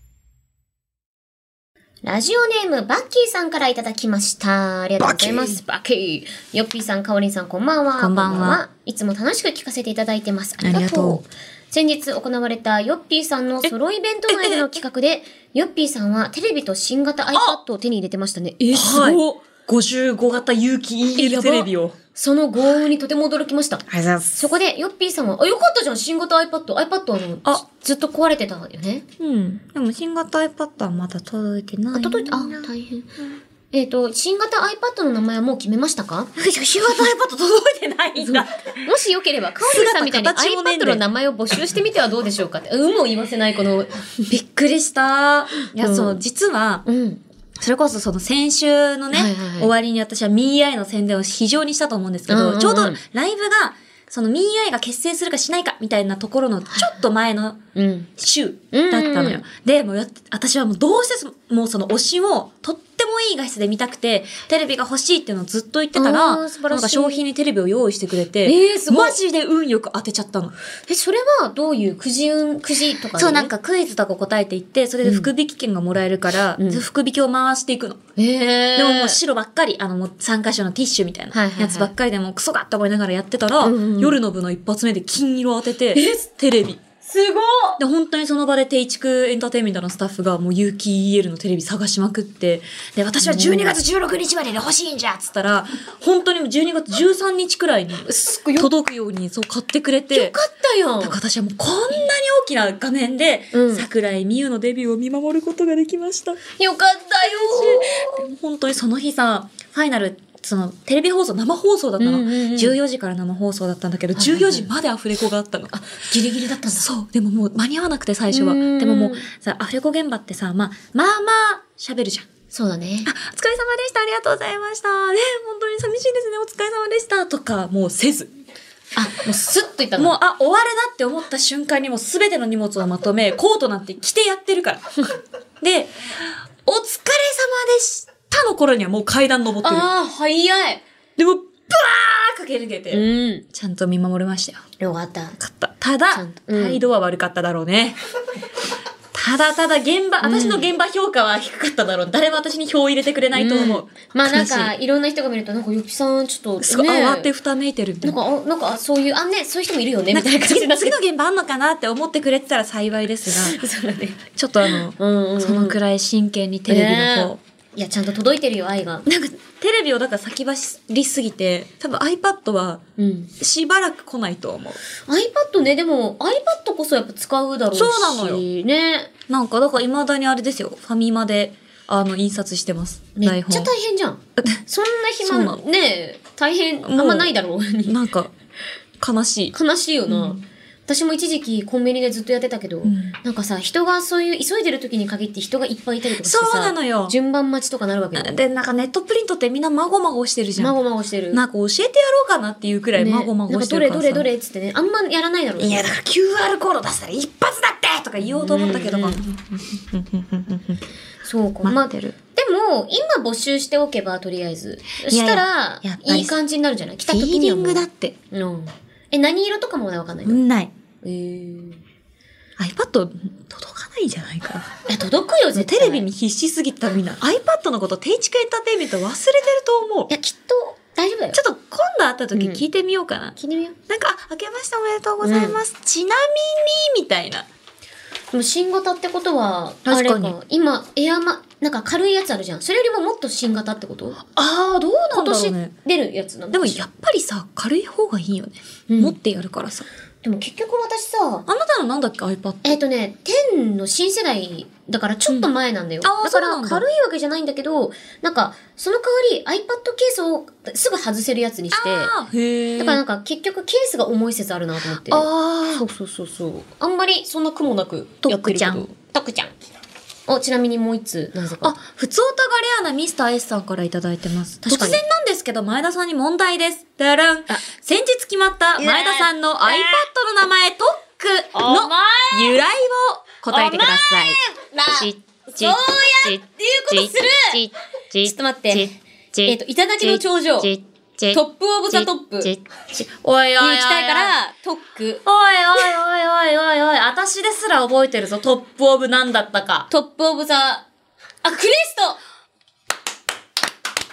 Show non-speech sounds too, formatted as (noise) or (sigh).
ラジオネーム、バッキーさんからいただきました。ありがとうございます。バッキー。ヨッピーさん、かおりんさん、こんばんは。こんばんはいつも楽しく聞かせていただいてます。ありりがとう。がと先日行われたヨッピーさんのソロイベント内での企画で、ヨッピーさんはテレビと新型 iPad を手に入れてましたね。えはい。55型有機 EL テレビを。その豪運にとても驚きました。ありがとうございますそこで、ヨッピーさんは、あ、よかったじゃん、新型 iPad。iPad はあのあずっと壊れてたよね。うん。でも新型 iPad はまだ届いてない。あ、届いて、あ、大変。えっ、と、新型 iPad の名前はもう決めましたか新型 iPad 届いてないんだ。もしよければ、かおりんさんみたいに姿形もねんで iPad の名前を募集してみてはどうでしょうかって。うんも言わせない、この。びっくりした。いや、うんそう、実は、うん。それこそその先週のね、はいはいはい終わりに私は MeI の宣伝を非常にしたと思うんですけうんど、うんうんちょうどライブが、その MeI が結成するかしないかみたいなところのちょっと前のうん。週だったのうよん。で、もうやっ私はもうどうしてそもうその推しをとってもいい画質で見たくて、テレビが欲しいっていうのをずっと言ってたあら、ー素晴らしいなんか商品にテレビを用意してくれて、えーすごいマジで運よく当てちゃったの。え、それはどういうくじ運、くじとか、そう、なん。かクイズとか答えていって、それで福引き券がもらえるから、うん福引きを回していくの。えー、でももう白ばっかり、あのもう3箇所のティッシュみたいはないはいはいやつばっかりでもうクソがって思いながらやってたら、うんうんうん夜の部の一発目で金色当てて、テレビ。すごいで、本当にその場で定畜エンターテインメントのスタッフがもう有機 EL のテレビ探しまくって、で、私は12月16日までで欲しいんじゃっつったら、本当にもう12月13日くらいにすごいよよか届くようにそう買ってくれて、ったよだから私はもうこんなに大きな画面で、うん桜井美優のデビューを見守ることができました。よかったでも本当にその日さ、ファイナル、そのテレビ放送、生放送だったの。うんうんうん14時から生放送だったんだけど、はいはい14時までアフレコがあったの。ギリギリだったんだ。そう。でももう間に合わなくて最初は。うんでももうさ、アフレコ現場ってさ、まあ、まあまあ喋るじゃん。そうだね。あ、お疲れ様でした。ありがとうございました。ね、本当に寂しいですね。お疲れ様でした。とか、もうせず。あ、もうスッといったの。もう、あ、終わるなって思った瞬間にもう全ての荷物をまとめ、コートなんて着てやってる (laughs) から。で、お疲れ様でしたの頃にはもう階段登ってる。ああ、早い。でも、ブワー駆け抜けて、うん。ちゃんと見守れましたよ。よかった。かった。ただちゃんと、うん態度は悪かっただろうね。 (laughs) ただただ現場、私の現場評価は低かっただろう。誰も私に票を入れてくれないと思う。まあなん悲か、しいろんな人が見ると、なんか、よぴさん、ちょっと、い、すごいね慌てふためいてるみたないんな。か、あなんか、そういう、あ、ね、そういう人もいるよね、なみんたかいな感じ次になって次の現場あんのかなって思ってくれてたら幸いですが、そうだね。ちょっとあの、うんうんうんそのくらい真剣にテレビの方、ねえいや、ちゃんと届いてるよ、愛が。なんかテレビをだから先走りすぎて、多分 iPad はうん。しばらく来ないと思う。 iPad ね、でも、iPad こそやっぱ使うだろうし。そうなのよね。なんか、だから未だにあれですよ。ファミマで、あの、印刷してます。め台っちゃ本。大変じゃん。そんなそう暇な、のねえ大変、あんまないだろう。 (laughs) なんか、悲しい。悲しいよな。うん私も一時期コンビニでずっとやってたけど、んなんかさ、人がそういう、急いでる時に限って人がいっぱいいたりとかしてさ、そうなのよ順番待ちとかなるわけよ。で、なんかネットプリントってみんなまごまごしてるじゃまん。ごまごしてる。なんか教えてやろうかなっていうくらいねまごまごしてなるんかかどられさどれどれっつってねあんまやらないだろういや、だから QR コード出したら一発だってとか言おうと思ったけど、うんまあそうか、まあ待っでてる。も今募集しておけばとりあえずいやしたらやっぱりいい感じになるんじゃない来たフィ時ーにリはンもうグだって。うんえ何色とかもまだわかんないの、ない。えー iPad 届かないんじゃないかな。いや届くよ絶テ対レビに必死すぎたみんな iPad のこと定畜エンターテインメント忘れてると思うい。やきっと大丈夫だよちょっと今度会った時うん聞いてみようかな。聞いてみようなんか、あ、明けましておめでとうございます。ちなみに、みたいな。でも新型ってことはあ確れかにか今エアマなんか軽いやつあるじゃんそれよりももっと新型ってことああ、どうな今年。出るやつなのでもいややっぱりさ、軽い方がいいよね。うん持ってやるからさ。でも結局私さあなたのなんだっけ、iPad。えっ、とね、10の新世代だからちょっと前なんだよ。うんあーだかそうならんだ軽いわけじゃないんだけど、なんか、その代わり iPad ケースをすぐ外せるやつにして、だあーへえ。からなんか結局ケースが重い説あるなと思って。あそうそうそうそう。あんまりそんな苦もなくとやっってくるちけゃんど。とくちゃん。お、ちなみにもう一つ、なぜあか。、ふつおたがレアなミスター S さんからいただいてます。突確かに然なんですけど、前田さんに問題です。だらん。先日決まった前田さんの iPad の名前、トックの由来を答えてください。そうやっていうことするちょっと待って。えっ、と、頂の頂上。トップオブザトップ。おいおいおいおいに行きたいから、トック。おいおいおいおいおいおい、私ですら覚えてるぞ、トップオブ何だったか。トップオブザ、あ、クレスト